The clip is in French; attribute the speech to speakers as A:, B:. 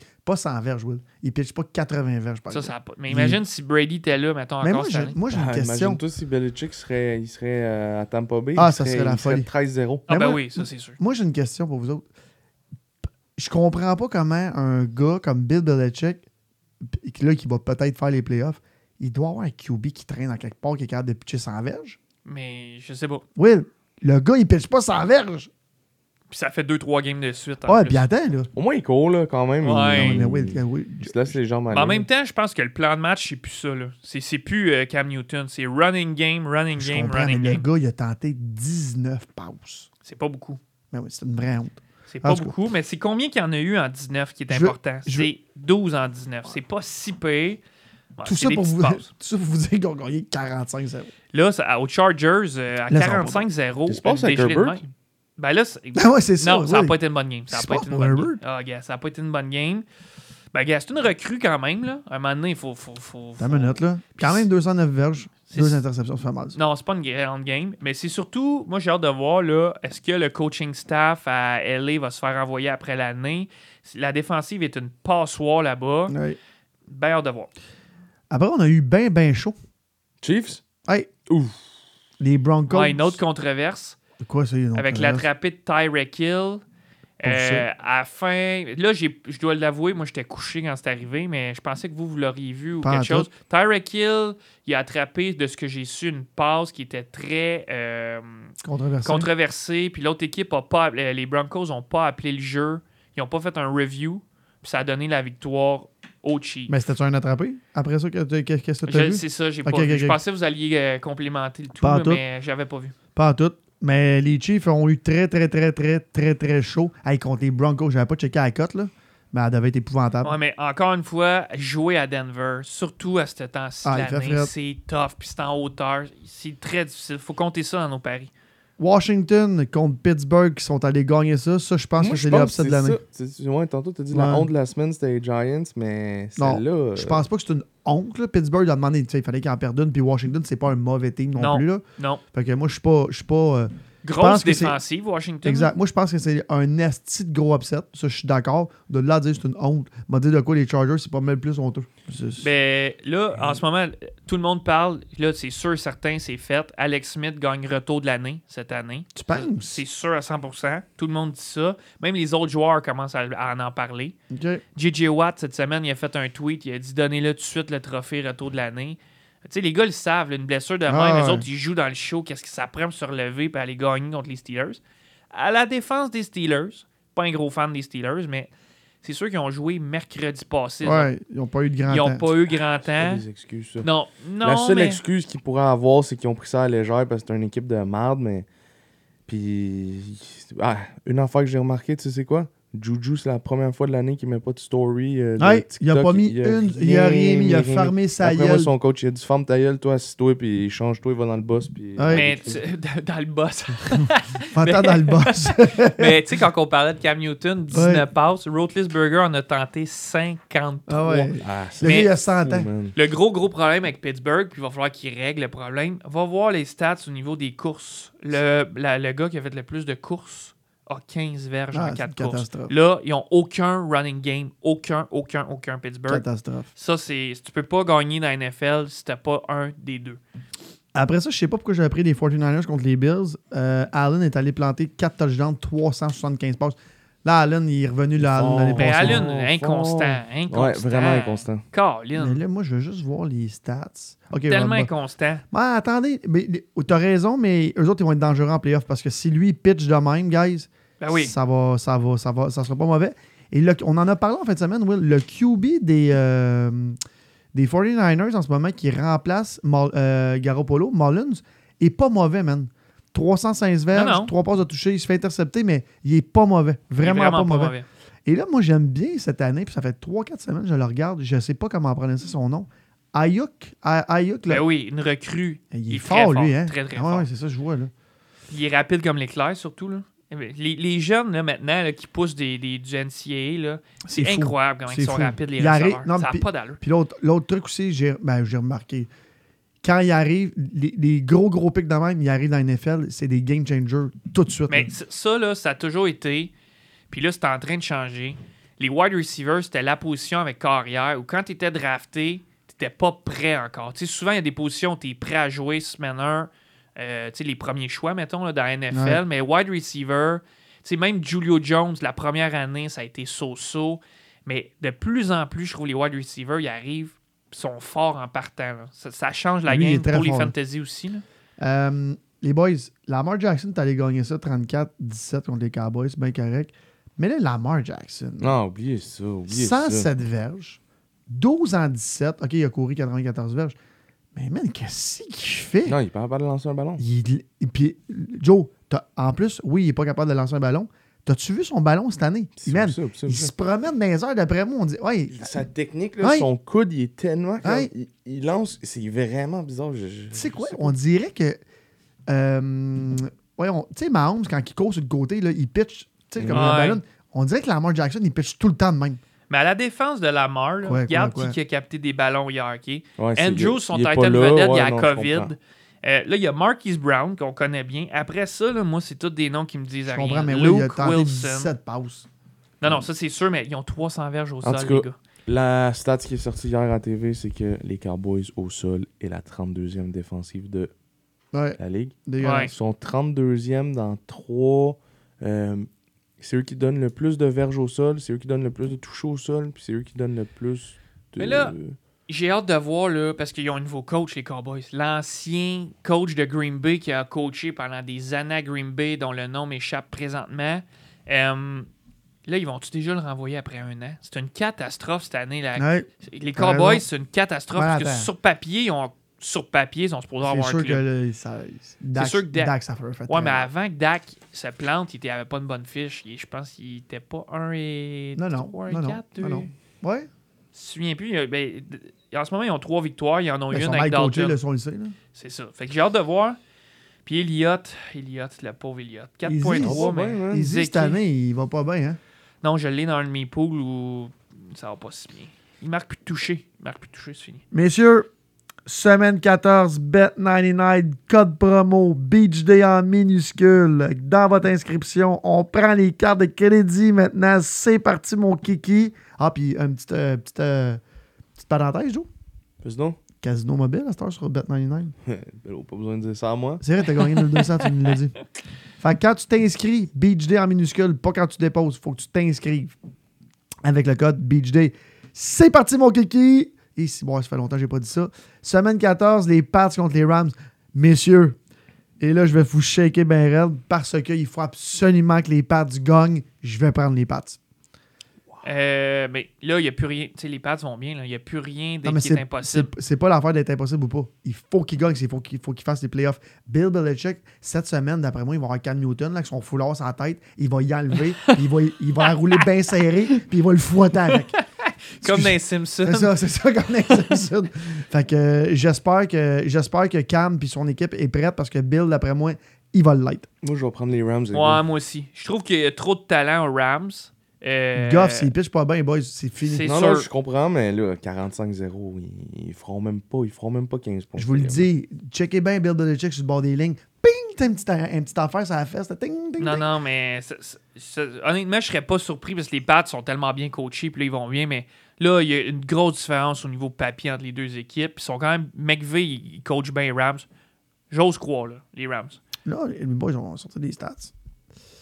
A: pas 100 verges, Will. Il pitche pas 80 verges par
B: Ça,
A: game.
B: ça a pas- Mais imagine si Brady était là, mettons,
A: Mais
B: encore
A: moi,
B: cette
A: j'ai
B: année.
A: moi, j'ai une
C: Ah,
A: question.
C: Imagine-toi si Belichick serait, il serait euh, à Tampa Bay.
A: Ah,
C: il
A: ça serait la
C: il
A: folie.
C: 13-0.
B: Ah,
A: Mais
B: ben
A: moi-
B: oui, ça, c'est sûr.
A: Moi, j'ai une question pour vous autres. Je comprends pas comment un gars comme Bill Belichick, p- qui- là, qui va peut-être faire les playoffs, il doit avoir un QB qui traîne à quelque part qui est capable de pitcher sans verge.
B: Mais je sais pas.
A: Will, le gars, il pitche pas sans verge.
B: Puis ça fait 2-3 games de suite. en
A: Ouais,
B: plus.
A: Ah, puis attends, là.
C: Au moins, il court, là, quand même.
B: Ouais.
C: Il,
A: Non, mais
C: il-
A: Will, que- Will,
C: il se laisse les jambes aller.
B: Mais en même temps, je pense que le plan de match, c'est plus ça. là. C'est c'est plus euh, Cam Newton. C'est running game, running
A: je
B: game,
A: comprends, mais
B: running
A: le
B: game.
A: gars, il a tenté 19 passes.
B: C'est pas beaucoup.
A: Mais oui, c'est une vraie honte.
B: C'est
A: En
B: pas
A: tout cas.
B: beaucoup, mais c'est combien qu'il y en a eu en 19 qui est
A: Je veux-
B: important?
A: je veux-
B: C'est 12 en 19. C'est pas si payé. Ah,
A: tout, ça pour vous, tout ça pour vous dire qu'on a gagné 45 0
B: Là, ça- aux Chargers, euh, à
A: Là, ça va pas
B: 45-0.
C: Qu'est-ce qui se passe
B: une
C: avec
B: dégelée de
C: Herbert?
B: même. Ben là, c'est-
A: Ah ouais, c'est ça.
B: non, ça n'a
A: oui.
B: pas été une bonne game. Ça n'a
A: Qu'est-ce
B: pas
A: qui se
B: été une
A: passe
B: bonne
A: pour
B: game. Ah, gars, ça n'a pas été une bonne game. Ben, gars, c'est une recrue quand même. Là. À un moment donné, il faut. faut, faut,
A: T'as
B: faut-
A: une minute, là. Quand même 209 verges,
B: C'est-
A: deux interceptions, ça fait mal. ça.
B: Non, c'est pas une grande game, mais c'est surtout, moi j'ai hâte de voir, là, est-ce que le coaching staff à LA va se faire envoyer après l'année? La défensive est une passoire là-bas.
A: Ouais.
B: Ben hâte de voir.
A: Après, on a eu ben, ben chaud.
C: Chiefs?
A: Hey.
C: Ouf.
A: Les Broncos.
B: Ouais, Ah, une autre controverse
A: De Quoi, ça, une autre
B: avec
A: controverse?
B: l'attrapé de Tyreek Hill. Euh,
A: Bullshit.
B: à la fin, là, j'ai- je dois l'avouer, moi j'étais couché quand c'est arrivé, mais je pensais que vous, vous l'auriez vu ou
A: Pas
B: quelque
A: en
B: chose. Tyreek Hill, il a attrapé, de ce que j'ai su, une passe qui était très. euh,
A: Controversé.
B: controversé. Puis l'autre équipe a pas. euh, Les Broncos n'ont pas appelé le jeu. Ils n'ont pas fait un review. Puis ça a donné la victoire aux Chiefs.
A: Mais c'était-tu un attrapé? Après ça, que- que- que- qu'est-ce que t'as
B: Je-
A: vu?
B: C'est ça, j'ai
A: Ok,
B: pas vu.
A: ok,
B: Je
A: ok.
B: pensais que vous alliez euh, complémenter le tout,
A: Pas en
B: là,
A: tout.
B: mais j'avais pas vu.
A: Pas en tout. Mais les Chiefs ont eu très, très, très, très, très, très chaud. Hey, contre les Broncos, j'avais pas checké à la cote, là. Mais elle devait être épouvantable.
B: Ouais, mais encore une fois, jouer à Denver, surtout à ce temps-ci de
A: Ah, il fait
B: l'année,
A: fret.
B: c'est tough. Puis c'est en hauteur. C'est très difficile. faut compter ça dans nos paris.
A: Washington contre Pittsburgh qui sont allés gagner ça. Ça, je pense
C: Moi,
A: que
C: je
A: c'est
C: pense
A: l'upset de
C: c'est
A: l'année.
C: ça. C'est- c'est- ouais, tantôt, t'as dit
A: Ouais.
C: la honte de la semaine, c'était les Giants, mais
A: Non,
C: celle-là... euh,
A: Je pense pas que c'est une honte. Là. Pittsburgh a demandé, tu sais, il fallait qu'il en perde une. Puis Washington, c'est pas un mauvais team non,
B: Non.
A: plus. Là.
B: Non.
A: Fait que moi, je suis pas. Je suis pas euh,
B: Grosse
A: pense que c'est-
B: défensive, Washington.
A: exact. Moi, je pense que c'est un asti de gros upset. Ça, je suis d'accord. De là à dire que c'est une honte. M'a dit de quoi les Chargers, c'est pas mal plus honteux. C'est- c'est-
B: Ben, là, en ce moment, tout le monde parle. Là, c'est sûr, certain, c'est fait. Alex Smith gagne retour de l'année cette année.
A: tu penses?
B: C'est sûr à 100%. Tout le monde dit ça. Même les autres joueurs commencent à, à en parler.
A: Ok.
B: JJ Watt, cette semaine, il a fait un tweet. Il a dit Donnez-le tout de suite le trophée retour de l'année. Tu sais, les gars le savent, là, une blessure de même.
A: Ah,
B: Les
A: ouais.
B: autres, ils jouent dans le show. Qu'est-ce que ça prend pour se relever et aller gagner contre les Steelers À la défense des Steelers, pas un gros fan des Steelers, mais c'est sûr qu'ils ont joué mercredi passé.
A: Ouais, ils ont pas eu de grand
B: Ils n'ont
A: temps.
B: pas eu grand
C: c'est
B: temps.
C: des excuses, ça.
B: Non, non,
C: la seule
B: mais...
C: excuse qu'ils pourraient avoir, c'est qu'ils ont pris ça à la légère parce que c'est une équipe de merde, mais. Puis. Ah, une affaire que j'ai remarqué, tu sais, c'est quoi Juju, c'est la première fois de l'année qu'il met pas de story. euh, de
A: Ouais, il a
C: TikTok,
A: pas mis une. Il a rien mis. Il a
C: rien
A: fermé sa
C: Après moi,
A: gueule.
C: son coach, il a dit Ferme ta gueule, toi, assis-toi, puis change-toi, il va dans le boss. Puis...
A: Ouais.
B: Mais tu- dans- dans le boss.
A: Fanta dans le boss.
B: Mais tu sais, quand on parlait de Cam Newton, 19
A: Ouais.
B: passes, Roethlisberger en a tenté 53.
A: ah ouais.
C: Ah, c'est
A: Le gars,
B: Mais-
A: il a 100
C: fou,
A: ans.
C: man.
B: Le gros, gros problème avec Pittsburgh, puis il va falloir qu'il règle le problème, va voir les stats au niveau des courses. Le, la- le gars qui a fait le plus de courses a 15 verges
A: Ah,
B: en
A: c'est une
B: 4 courses.
A: catastrophe.
B: Là, ils n'ont aucun running game, aucun, aucun, aucun Pittsburgh.
A: Catastrophe.
B: Ça, c'est. Tu peux pas gagner dans la NFL si t'as pas un des deux.
A: Après ça, je sais pas pourquoi j'avais pris les 49ers contre les Bills. Euh, Allen est allé planter 4 touchdowns, 375 passes. Là, Allen, il est revenu là,
C: Ils font-
A: l'année
B: Mais
C: Bon,
A: passée.
B: Ben, Allen,
C: bon,
B: inconstant, inconstant.
C: Ouais, vraiment inconstant.
B: Colin,
A: Mais là, moi, je veux juste voir les stats. Ok,
B: tellement
A: ouais, bah-
B: inconstant.
A: Ouais, attendez, mais les- t'as raison, mais eux autres, ils vont être dangereux en playoff parce que si lui il pitch de même, guys,
B: Ben oui.
A: ça va, ça va, ça va, ça sera pas mauvais. Et le- on en a parlé en fin de semaine, Will, le QB des, euh, des 49ers en ce moment qui remplace Mol- euh, Garoppolo, Mullins, est pas mauvais, man. 316 verges,
B: Non, non.
A: 3 passes de toucher, il se fait intercepter, mais il est pas mauvais. Vraiment,
B: Il est
A: pas, mauvais. Et là, moi, j'aime bien cette année, puis ça fait 3-4 semaines que je le regarde, je sais pas comment prononcer son nom. Ayuk, A- Ayuk, là.
B: Ben oui, une recrue.
A: il, est
B: est
A: fort,
B: très
A: lui,
B: fort,
A: hein?
B: très, très
A: Ah
B: fort.
A: Ouais, c'est ça, je vois, là.
B: Puis Il est rapide comme l'éclair, surtout. Là. Eh ben, Les, les jeunes, là, maintenant, là, qui poussent des, des, du NCAA, là, c'est
A: fou.
B: incroyable comment
A: C'est
B: ils sont
A: fou.
B: rapides, les
A: Il arrête-
B: receveurs.
A: non,
B: ça
A: puis-
B: n'a pas d'allure.
A: Puis l'autre l'autre truc aussi, j'ai ben, j'ai remarqué, quand il arrive, les, les gros, gros pics de même, il arrive dans la NFL, c'est des game changers tout de suite.
B: Mais
A: là.
B: c- ça, là, ça a toujours été. Puis là, c'est en train de changer. Les wide receivers, c'était la position avec carrière où quand tu étais drafté, t'étais pas prêt encore. Tu sais, souvent, il y a des positions où tu es prêt à jouer semaine 1, euh, tu sais, les premiers choix, mettons, là, dans la NFL.
A: Ouais.
B: Mais wide receiver, tu sais, même Julio Jones, la première année, ça a été so-so. Mais de plus en plus, je trouve les wide receivers, ils arrivent, ils sont forts en partant. là. Ça, ça change la
A: Lui, il est
B: game
A: très
B: pour les
A: fort, là.
B: fantasy aussi. là.
A: Euh, les boys, Lamar Jackson, t'allais gagner ça 34-17 contre les Cowboys, c'est bien correct. Mais là, Lamar Jackson,
C: Non, oubliez ça, oubliez Ah, ça.
A: 107 verges, 12 en 17. OK, il a couru 94 verges. Mais man, qu'est-ce qu'il fait?
C: Non, il parle pas de lancer un ballon.
A: Il- et puis, Joe, t'as- en plus, oui, il est pas capable de lancer un ballon. T'as-tu vu son ballon cette année?
C: C'est
A: Man,
C: ça, c'est
A: il
C: ça.
A: se promène dans les heures d'après moi. On dit, ouais,
C: Il- Sa technique, là,
A: Ouais.
C: son coude, il est tellement. comme-
A: Ouais.
C: Il, il lance. C'est vraiment bizarre. je- je-
A: tu sais quoi?
C: je pas.
A: On dirait que. Euh, voyons, tu sais, Mahomes, quand il court sur le côté, là, il pitch, tu sais, comme un
B: Ouais.
A: ballon. On dirait que Lamar Jackson, il pitch tout le temps de même.
B: Mais à la défense de Lamar, là,
A: Quoi, quoi,
B: regarde qui-
A: quoi?
B: qui, a capté des ballons hier. ok?
C: Ouais, c'est-
B: Andrews,
C: il-
B: son
C: il est pas
B: titan
C: là,
B: vedette, il y
C: ouais,
B: a la
C: non, je
B: COVID.
C: comprends.
B: Euh, là, il y a Marquise Brown, qu'on connaît bien. Après ça, là, moi, c'est tous des noms qui me disent
A: Je
B: rien.
A: comprends, mais oui, il a
B: Luke
A: tenté
B: Wilson.
A: 17 passes.
B: Non, non, ça, c'est sûr, mais ils ont 300 verges au
C: En
B: sol,
C: tout
B: les
C: cas,
B: gars.
C: La stat qui est sortie hier à TV, c'est que les Cowboys au sol est la 32e défensive de
A: Ouais,
C: la ligue.
A: dégueulasse.
C: Ils sont 32e dans 3. c'est eux qui donnent le plus de verges au sol, c'est eux qui donnent le plus de touches au sol, puis c'est eux qui donnent le plus de.
B: Mais là- J'ai hâte de voir, là, parce qu'ils ont un nouveau coach, les Cowboys. L'ancien coach de Green Bay qui a coaché pendant des années à Green Bay, dont le nom m'échappe présentement. Euh, là, ils vont-tu déjà le renvoyer après un an? C'est une catastrophe cette année, la
A: Ouais,
B: Les
A: T'as
B: Cowboys,
A: raison.
B: c'est une catastrophe
A: Ouais,
B: parce
A: attends.
B: que sur papier, ils ont sur papier, ils sont supposés
A: c'est
B: avoir un
A: sûr que
B: club.
A: là, ça, Dax,
B: sûr que Dak-
A: Dax, ça fait euh, un fait
B: Ouais, mais
A: mal.
B: avant que Dak se plante, il n'avait pas une bonne fiche. Il- je pense qu'il était pas 1 et
A: Non, non,
B: 3
A: non, non,
B: 4.
A: non, non. Ouais,
B: Je me souviens plus. euh, ben, d- en ce moment, ils ont trois victoires. Ils en ont
A: mais ils
B: une
A: sont
B: avec
A: mal coachés,
B: Dalton.
A: le Ben, son lycée. Là.
B: C'est ça. Fait que j'ai hâte de voir. Puis Elliott, Elliott, le pauvre Elliott. 4.3,
A: Easy,
B: mais...
C: ouais, ouais.
A: Il dit cette
B: Zeki.
A: année, il va pas bien. Hein?
B: Non, je l'ai dans le mi-pool où ça va pas si bien. Il marque plus de toucher. Il marque plus de toucher, c'est fini.
A: Messieurs, semaine 14, Bet99, code promo, Beach Day en minuscule. Dans votre inscription, on prend les cartes de crédit maintenant. C'est parti, mon kiki. Ah, puis une petite, euh, petite, euh, petite parenthèse, Joe.
C: Parce que non,
A: Casino mobile à cette heure sur Bet99.
C: ben, pas besoin de dire ça à moi.
A: C'est vrai, t'as gagné 1200, tu nous l'as dit. Fait que quand tu t'inscris, Beach Day en minuscule, pas quand tu déposes, faut que tu t'inscrives avec le code Beach Day. C'est parti, mon kiki! Et si, bon, ça fait longtemps que j'ai pas dit ça. Semaine 14, les Pats contre les Rams. Messieurs, et là, je vais vous shaker ben raide parce qu'il faut absolument que les Pats gagnent. Je vais prendre les Pats.
B: Euh, mais là, il n'y a plus rien. Tu sais, les pads vont bien. là. Il n'y a plus rien
A: Non,
B: d'être
A: mais
B: qui est
A: c'est- c'est
B: impossible.
A: c'est pas l'affaire d'être impossible ou pas. Il faut qu'ils gagnent, il faut qu'ils faut qu'ils fassent les playoffs. Bill Belichick, cette semaine, d'après moi, il va avoir Cam Newton là, avec son foulard sur la tête. Il va y enlever, il va, il va la rouler bien serré, puis il va le fouetter avec.
B: Comme
A: Excuse-
B: dans les Simpsons.
A: C'est ça, c'est ça, comme dans les Simpsons. Fait que euh, j'espère que, j'espère que Cam puis son équipe est prête parce que Bill, d'après moi, il va l'être.
C: Moi, je vais prendre les Rams. les
B: Ouais, moi aussi. Je trouve qu'il y a trop de talent aux Rams. Euh,
A: Goff, s'il pitch pas bien, boys, c'est
B: c'est-
A: fini.
C: Non,
B: sûr.
C: non, je comprends, mais là, 45-0, ils, ils feront même pas, ils feront même pas 15 points.
A: Je vous le dis, checkez bien Bill Belichick sur le bord des lignes. Ping! T'as une petite, une petite affaire sur la fesse. là. Ting, ting,
B: Non,
A: ting.
B: non, mais ça- ça- ça- honnêtement, je serais pas surpris parce que les pads sont tellement bien coachés puis là, ils vont bien. Mais là, il y a une grosse différence au niveau papier entre les deux équipes. Ils sont quand même. McVay, il il coach bien les Rams. J'ose croire, là, les Rams.
A: Là, les boys ont sorti des stats.